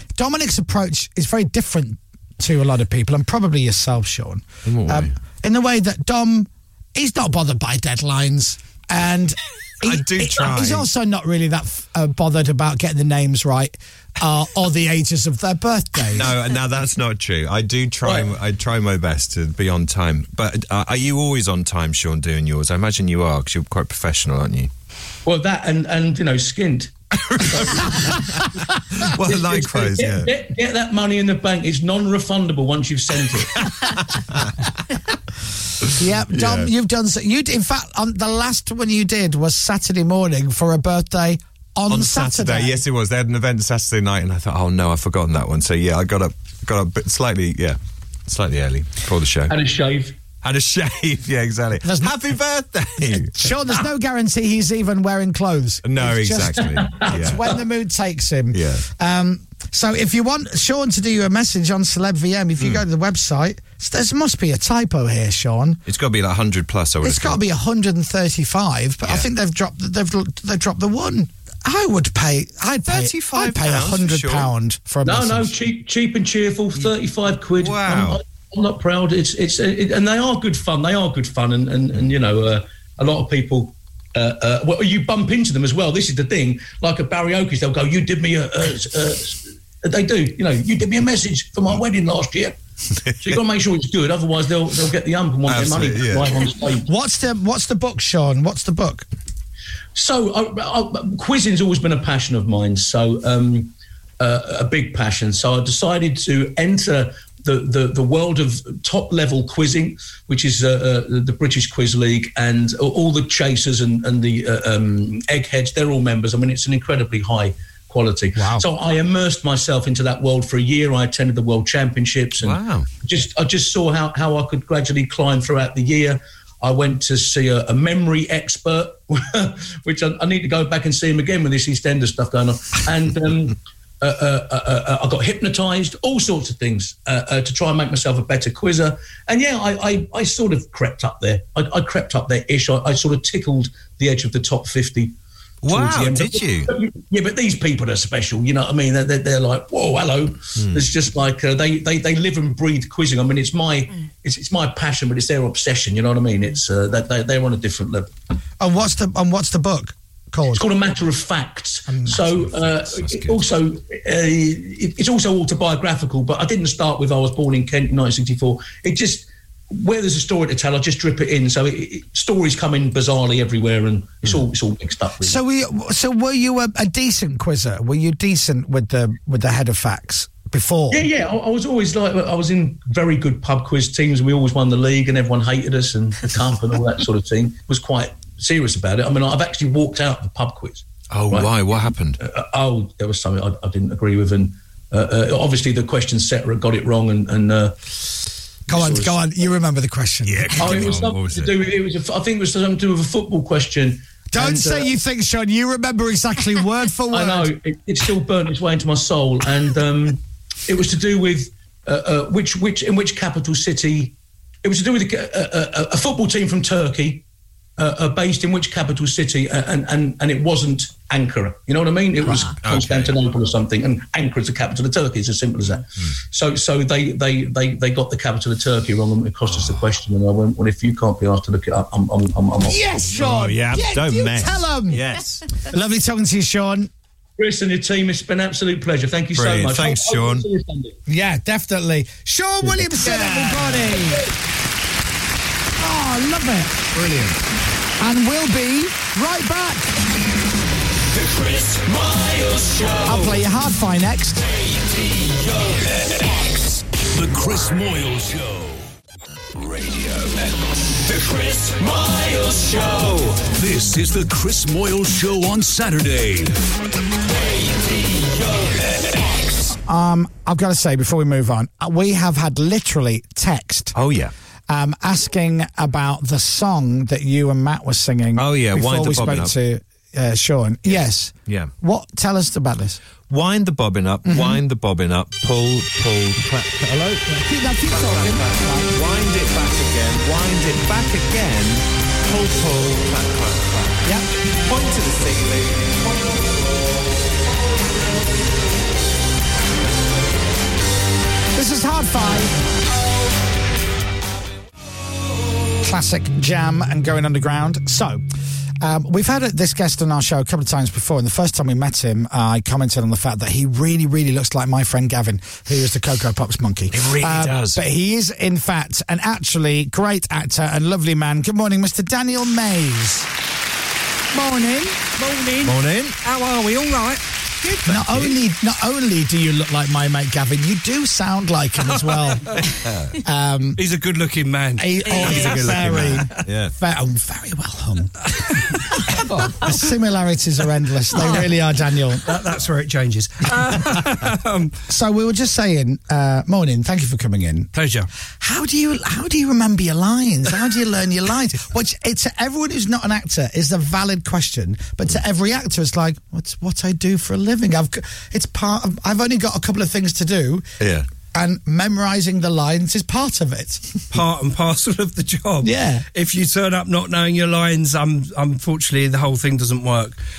Dominic's approach is very different to a lot of people, and probably yourself, Sean. Um, In, in the way that Dom, he's not bothered by deadlines, and I do try. He's also not really that f- uh, bothered about getting the names right uh, or the ages of their birthdays. No, now that's not true. I do try. I try my best to be on time. But uh, are you always on time, Sean? Doing yours? I imagine you are because you're quite professional, aren't you? Well, that and and you know, skinned. well, likewise, yeah. get, get, get that money in the bank. It's non-refundable once you've sent it. Yep, Dom, Yeah. you've done so. You, d- in fact, um, the last one you did was Saturday morning for a birthday on, Saturday. Yes, it was. They had an event Saturday night, and I thought, oh no, I've forgotten that one. So yeah, I got up, got up bit slightly, yeah, slightly early for the show. Had a shave. Had a shave. Yeah, exactly. Happy birthday. Sean, there's no guarantee he's even wearing clothes. No, It's just- exactly. It's Yeah. when the mood takes him. Yeah. Um, so if you want Sean to do you a message on Celeb VM, Hmm. if you go to the website, s- there must be a typo here, Sean. It's got to be like hundred plus. I would. It's have got to thought. be 135, but I Yeah. think they've dropped the- they've l- they've dropped the one. I would pay. I'd pay. £35 I'd pay for hundred sure. pound for a no, message. no, cheap, cheap and cheerful. Thirty-five quid. Wow. I'm, I'm not proud. It's it's it, and they are good fun. They are good fun, and and, and you know, uh, a lot of people. Uh, uh, well, you bump into them as well. This is the thing. Like at Barry Oakes, they'll go, "You did me a." a, a they do, you know. You did me a message for my wedding last year, so you got to make sure it's good. Otherwise, they'll they'll get the ump and want their money Absolutely, yeah. right on stage. What's the What's the book, Sean? What's the book? So, I, I, quizzing's always been a passion of mine. So, um, uh, a big passion. So, I decided to enter the, the, the world of top level quizzing, which is uh, uh, the British Quiz League, and all the chasers and, and the uh, um, eggheads. They're all members. I mean, it's an incredibly high quality. Wow. So I immersed myself into that world for a year. I attended the World Championships and just I just saw how, how I could gradually climb throughout the year. I went to see a, a memory expert, which I, I need to go back and see him again with this EastEnders stuff going on. And um, uh, uh, uh, uh, I got hypnotized, all sorts of things uh, uh, to try and make myself a better quizzer. And yeah, I, I, I sort of crept up there. I, I crept up there ish. I, I sort of tickled the edge of the top 50. towards Wow, the end. did you? Yeah, but these people are special. You know what I mean? They're, they're, they're like, whoa, hello. Hmm. It's just like uh, they, they they live and breathe quizzing. I mean, it's my it's, it's my passion, but it's their obsession. You know what I mean? It's uh, that they, they're on a different level. And what's the And what's the book called? It's called a matter of fact. So uh, it also uh, it, it's also autobiographical, but I didn't start with I was born in Kent in 1964. It just where there's a story to tell, I just drip it in. So it, it, stories come in bizarrely everywhere, and it's all it's all mixed up. Really. So we so were you a, a decent quizzer? Were you decent with the with the head of facts before? Yeah, yeah. I, I was always like, I was in very good pub quiz teams. We always won the league, and everyone hated us and the cup and all that sort of thing. Was quite serious about it. I mean, I've actually walked out of pub quiz. Oh, why? What happened? Uh, oh, there was something I, I didn't agree with, and uh, uh, obviously the question setter got it wrong, and. and uh, Go on, sort of- go on. You remember the question? Yeah. Oh, it was something to do with it was. A, I think it was something to do with a football question. Don't And, say uh, you think, Sean. You remember exactly word for word. I know it, it still burnt its way into my soul, and um, it was to do with uh, uh, which which in which capital city. It was to do with a, a, a, a football team from Turkey, uh, uh, based in which capital city, uh, and and and it wasn't Ankara. You know what I mean? It was Ah. Constantinople or something, and Ankara is the capital of Turkey. It's as simple as that. Hmm. So so they they they they got the capital of Turkey wrong, and it cost Ah. us the question. And I went, well, if you can't be asked to look it up, I'm I'm I'm, I'm off. Yes, Oh, Sean. Yes, you Tell him. Yes. Lovely talking to you, Sean. Chris and your team, it's been an absolute pleasure. Thank you Brilliant. so much. Thanks, Hope- hope Sean. to see you Sunday. Yeah, definitely. Sean Yeah. Williamson, everybody. Oh, I love it. Brilliant. And we'll be right back. The Chris Miles Show. I'll play your hard fi next. X. The Chris Moyle Show. Radio X. The Chris Miles Show. This is the Chris Moyle Show on Saturday. Radio X. Um, I've got to say before we move on, uh, we have had literally text. Oh yeah. Um, asking about the song that you and Matt were singing. Oh, yeah, before Wind the we spoke Bobbin Up. to uh, Sean. Yes. Yeah. What? Tell us about this. Wind the bobbin up. Mm-hmm. Wind the bobbin up. Pull, pull, clap. Hello. Keep, now keep talking. Wind it back again. Wind it back again. Pull, pull, clap, clap, clap. Yep. Point to the ceiling. Point to the This is Hard Five. Classic jam and going underground. So, Um, we've had this guest on our show a couple of times before, and the first time we met him, I commented on the fact that he really, really looks like my friend Gavin, who is the Cocoa Pops monkey. He really does. Uh, But he is, in fact, an actually great actor and lovely man. Good morning, Mr. Daniel Mays. Morning. Morning. Morning. How are we? All right. Good. Not only, not only do you look like my mate Gavin, you do sound like him as well. um, He's a good-looking man. He- oh, He's a good-looking very- man. Yeah. Very, oh, very well hung. the similarities are endless. They really are, Daniel. That, that's where it changes. Um, So we were just saying, uh, morning. Thank you for coming in. pleasure. How do you how do you remember your lines? How do you learn your lines? Which it's to everyone who's not an actor is a valid question, but to every actor, it's like what's what I do for a living. I've g- it's part. Of, I've only got a couple of things to do, Yeah. and memorizing the lines is part of it. Part and parcel of the job. Yeah. If you turn up not knowing your lines, um, unfortunately, the whole thing doesn't work.